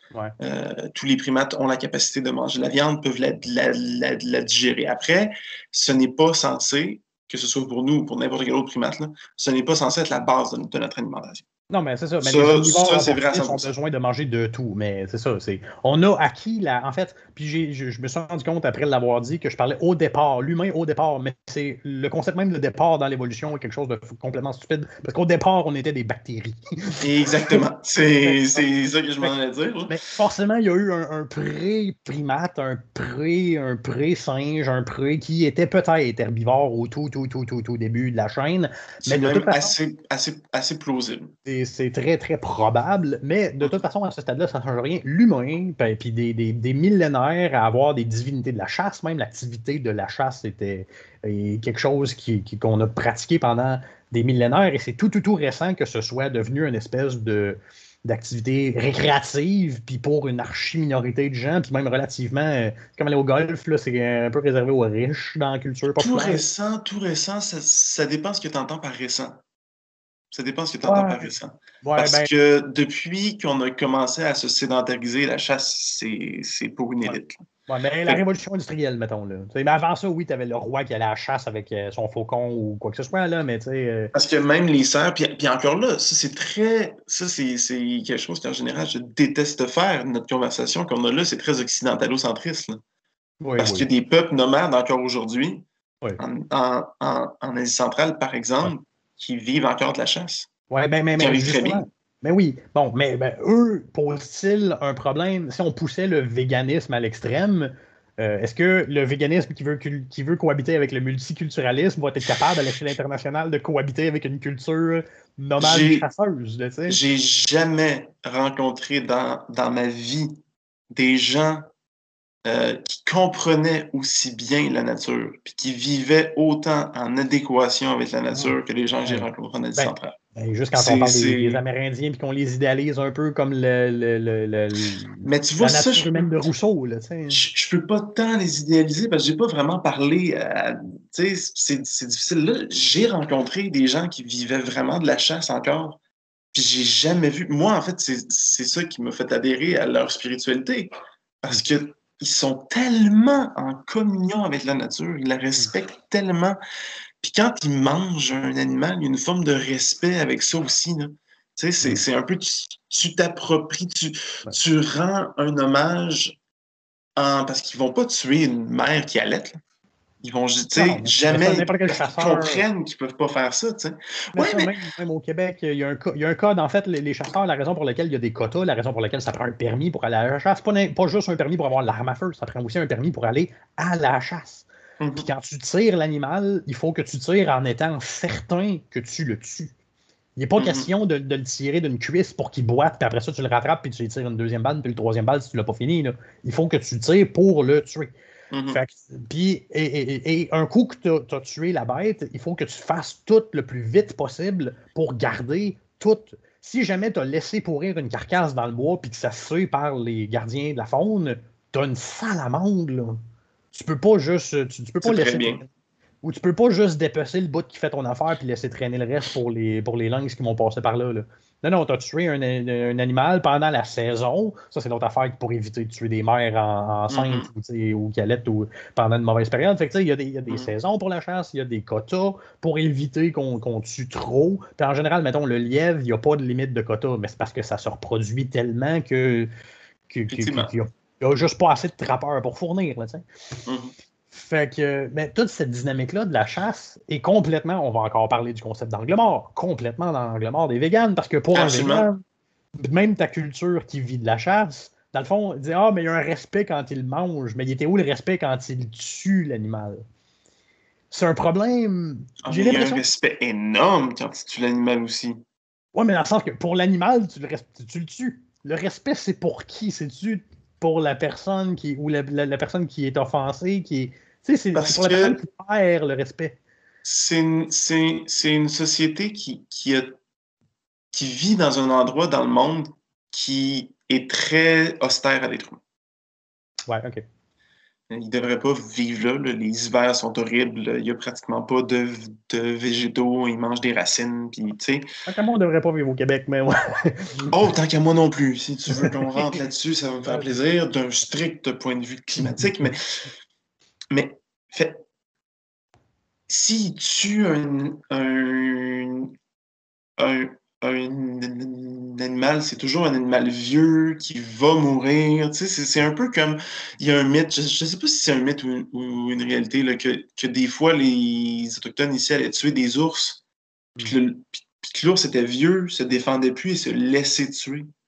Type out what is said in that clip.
Euh, tous les primates ont la capacité de manger la viande, peuvent la, la, la digérer. Après, ce n'est pas censé que ce soit pour nous ou pour n'importe quel autre primate, là, ce n'est pas censé être la base de, notre alimentation. Non, mais c'est ça. Mais les omnivores ont besoin de manger de tout. Mais c'est ça. C'est... On a acquis la. En fait, puis j'ai, je, me suis rendu compte après l'avoir dit que je parlais au départ, l'humain au départ, mais c'est le concept même de départ dans l'évolution est quelque chose de complètement stupide. Parce qu'au départ, on était des bactéries. Exactement. C'est, c'est ça que je m'en allais dire. Mais forcément, il y a eu un, pré-primate, un pré, un pré-singe, un pré qui était peut-être herbivore au tout, tout, tout, tout, tout début de la chaîne. C'est mais même assez, assez, assez plausible c'est très, très probable. Mais de toute façon, à ce stade-là, ça ne change rien. L'humain, ben, puis des, des, millénaires à avoir des divinités de la chasse, même l'activité de la chasse était quelque chose qu'on qui, qu'on a pratiqué pendant des millénaires. Et c'est tout, tout, tout récent que ce soit devenu une espèce de d'activité récréative, puis pour une archi-minorité de gens, puis même relativement, euh, comme aller au golf, c'est un peu réservé aux riches dans la culture populaire. Tout récent, tout récent, ça, ça dépend ce que tu entends par récent. Ça dépend ce que tu entends par récent. Parce ben que depuis qu'on a commencé à se sédentariser, la chasse, c'est pour une élite. Ouais, mais la révolution industrielle, mettons. Là. mais avant ça, oui, tu avais le roi qui allait à la chasse avec euh, son faucon ou quoi que ce soit, là, mais. Euh, Parce que même les sœurs, puis, puis encore là, ça c'est très. Ça, c'est quelque chose qu'en général, je déteste faire. Notre conversation qu'on a là, c'est très occidentalo-centriste. Parce qu'il y a des peuples nomades encore aujourd'hui, en, en, en, Asie centrale, par exemple, qui vivent encore de la chasse. Oui, ben, très bien. Mais oui, bon, mais ben, eux posent-ils un problème? Si on poussait le véganisme à l'extrême? Euh, est-ce que le véganisme qui veut, qui veut cohabiter avec le multiculturalisme va être capable à l'échelle internationale de cohabiter avec une culture nomade chasseuse? J'ai jamais rencontré dans, dans ma vie des gens euh, qui comprenaient aussi bien la nature, puis qui vivaient autant en adéquation avec la nature que les gens que j'ai rencontrés en Asie ben, centrale. Ben, juste quand on parle des, Amérindiens puis qu'on les idéalise un peu comme le, le, le, Mais tu vois, la nature ça, même de Rousseau. Là, je, ne peux pas tant les idéaliser parce que j'ai pas vraiment parlé. c'est difficile. Là, j'ai rencontré des gens qui vivaient vraiment de la chasse encore. Puis j'ai jamais vu. Moi, en fait, c'est ça qui m'a fait adhérer à leur spiritualité. Parce que ils sont tellement en communion avec la nature, ils la respectent tellement. Puis quand ils mangent un animal, il y a une forme de respect avec ça aussi. Tu sais, c'est un peu, tu t'appropries, tu, tu, rends un hommage en, parce qu'ils vont pas tuer une mère qui allait. Ils vont sais, jamais ils comprennent qu'ils ne peuvent pas faire ça. Ouais, mais... Même, au Québec, il y, a un, il y a un code, en fait, les, chasseurs, la raison pour laquelle il y a des quotas, la raison pour laquelle ça prend un permis pour aller à la chasse, pas, pas juste un permis pour avoir l'arme à feu, ça prend aussi un permis pour aller à la chasse. Mhm. Puis quand tu tires l'animal, il faut que tu tires en étant certain que tu le tues. Il n'est pas mhm. question de, le tirer d'une cuisse pour qu'il boite, puis après ça, tu le rattrapes, puis tu lui tires une deuxième balle, puis le troisième balle si tu ne l'as pas fini. Il faut que tu tires pour le tuer. Mhm. puis, et, un coup que tu as, tué la bête, il faut que tu fasses tout le plus vite possible pour garder tout. Si jamais tu as laissé pourrir une carcasse dans le bois puis que ça se par les gardiens de la faune, tu as une salamande. Là. Tu peux pas juste. Tu, peux pas laisser. Ou tu peux pas juste dépecer le bout qui fait ton affaire puis laisser traîner le reste pour les, pour les langues qui vont passer par là. là. Non, non, tu as tué un, animal pendant la saison. Ça, c'est notre affaire pour éviter de tuer des mères en, enceintes mm-hmm. ou qui allaitent ou pendant une mauvaise période. Fait il y a des, y a des mm-hmm. saisons pour la chasse, il y a des quotas pour éviter qu'on tue trop. Puis en général, mettons, le lièvre, il n'y a pas de limite de quotas, mais c'est parce que ça se reproduit tellement que. qu'il n'y a, juste pas assez de trappeurs pour fournir. Là, mm-hmm. Fait que, mais toute cette dynamique-là de la chasse est complètement, on va encore parler du concept d'angle mort, complètement dans l'angle mort des véganes, parce que pour un végan, même ta culture qui vit de la chasse, dans le fond, dit Ah, mais il y a un respect quand il mange, mais il était où le respect quand il tue l'animal? C'est un problème. Ah, il y a un respect énorme quand tu tues l'animal aussi. Oui, mais dans le sens que pour l'animal, tu, tu, le tues. Le respect, c'est pour qui? C'est-tu pour la personne qui ou la, personne qui est offensée, qui est c'est pour la personne qui perd le respect. C'est une, une, société qui, qui, a, qui vit dans un endroit dans le monde qui est très austère à l'être humain. Ouais, OK. Ils ne devraient pas vivre là, Les hivers sont horribles. Il n'y a pratiquement pas de, de, végétaux. Ils mangent des racines. Puis, tant qu'à moi, on ne devrait pas vivre au Québec, mais ouais. oh, tant qu'à moi non plus. Si tu veux qu'on rentre là-dessus, ça va me faire plaisir d'un strict point de vue climatique. mais, mais fait, s'il tue un, un, un, animal, c'est toujours un animal vieux qui va mourir. Tu sais, c'est un peu comme. Il y a un mythe, je ne sais pas si c'est un mythe ou, une réalité, là, que, que, des fois les Autochtones ici allaient tuer des ours, puis que l'ours était vieux, se défendait plus et se laissait tuer.